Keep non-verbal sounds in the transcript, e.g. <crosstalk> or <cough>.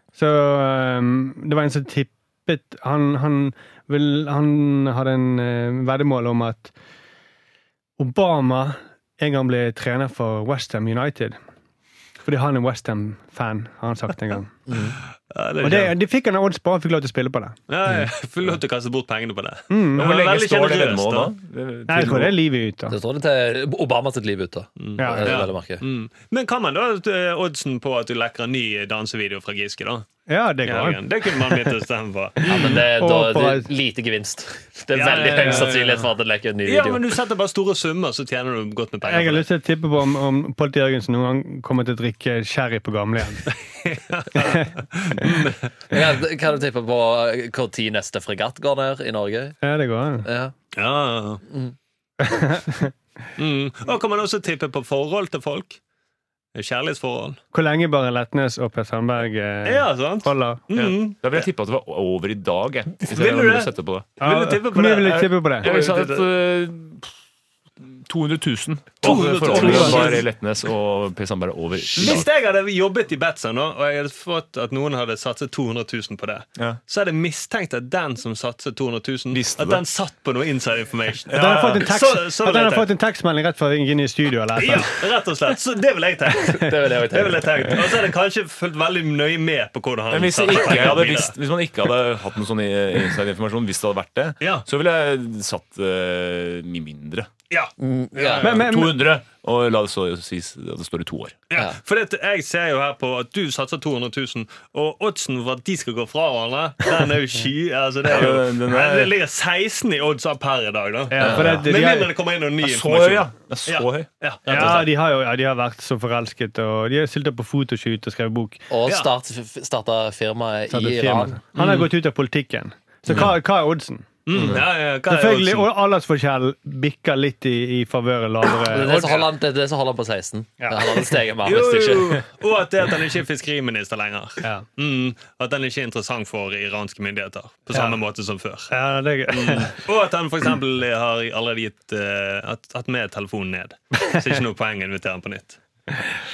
Så ehm, det var en som tippet Han, han, vil, han hadde en eh, veddemål om at Obama en gang ble trener for Westham United. Fordi han er Westham-fan, har han sagt en gang. Ja, <laughs> Og det, er det, gøy. det fikk han odds på, han fikk lov til å spille på det. ja, <laughs> jeg får lov til å kaste bort pengene på det. Mm. Ja, Hvor men lenge veldig står det generøst, veddemålet da. da? Nei, jeg tror det er livet ut, da. Det står det til Obama sitt liv ut, da. Ja, Det er ja. veldig merkelig. Mm. Men kan man da eh, oddsen på at du lekker en ny eh, dansevideo fra Giske, da? ja det I går an. helgen? Det kunne man begynt å stemme <laughs> på. Ja, men det, er- da, Og det på- er lite gevinst. Det er Ja, veldig ja, ja, høy ja, ja. sannsynlighet for at det lekker en ny Ja, video. men du setter bare store summer, så tjener du godt med Jeg har penger. lyst til å tippe på om, om Pål Jørgensen noen gang kommer til å drikke sherry på gamlehjem. Ja, kan du tippe på hvor tid neste fregatt går ned i Norge? Ja, det går an. Ja. Ja. <laughs> Mm. Og kan man også tippe på forhold til folk? Kjærlighetsforhold. Hvor lenge bare Letnes og Per Sandberg eh, Ja, sant? holder? Mm. Da ville jeg tippa at det var over i dag. Jeg, hvis jeg Vil du hadde det? sett det på det. Ja, Vil du tippe på hvor mye det? vil du tippe på det? Jeg ville sagt uh, 200 000. 200 000. For overgang var Letnes og Per Sandberg over i dag. Hvis jeg hadde jobbet i Betson, nå, og jeg hadde fått at noen hadde satset 200 000 på det, Ja. så hadde jeg mistenkt at den som satset 200 000, Visste at det. den satt på noe inside information. At han har fått en tekst- Så- så at han ville har fått jeg tenkt. en tekstmelding rett før han gikk inn i studio? Eller et Ja, eller annet. rett og slett. Så det ville jeg Det tenkt. vil jeg også Det tenke. ville jeg tenkt. Og så hadde jeg kanskje fulgt veldig nøye med på hvordan Men han hvis, jeg satte ikke pengene hadde videre. visst, hvis man ikke hadde hatt noen sånn i- inside-informasjon, hvis det hadde vært det, Ja. så ville jeg satt eh, mye mindre. Ja. Ja. Men- men- 200, og la det så sies at det står i to år. Ja, for det, jeg ser jo her på at du satser 200 000, og oddsen for at de skal gå fra hverandre, den er jo sky. Altså, det, er jo, Ja, den- den er- det ligger 16 i odds av per i dag, da. Ja, for det- Med de har- mindre det kommer inn noe ny Så høy, informasjon. ja! Det er så høy. Ja, rett og Ja, slett. de har jo ja, de har vært så forelsket, og de har stilt opp på fotoshoot og skrevet bok. Og Ja. start, starta firmaet Så i det er Iran. firmaet. Han har gått ut av politikken. Så hva, hva er oddsen? Mm, ja, ja, hva er Selvfølgelig, og oddsen? Aldersforskjellen bikker litt i, i favøret Det lavere. er det som holder han, det er det som holder han på 16. Ja. Han hadde steget mer Jo, hvis det ikke jo. <laughs> Og at det at han ikke er fiskeriminister lenger. Ja. Mm, at den ikke er interessant for iranske myndigheter på samme måte som før. Ja, det er <laughs> gøy. Og at han for eksempel har allerede gitt eh, at, at med telefonen ned. Så ikke noe poeng å invitere han på nytt. Ja,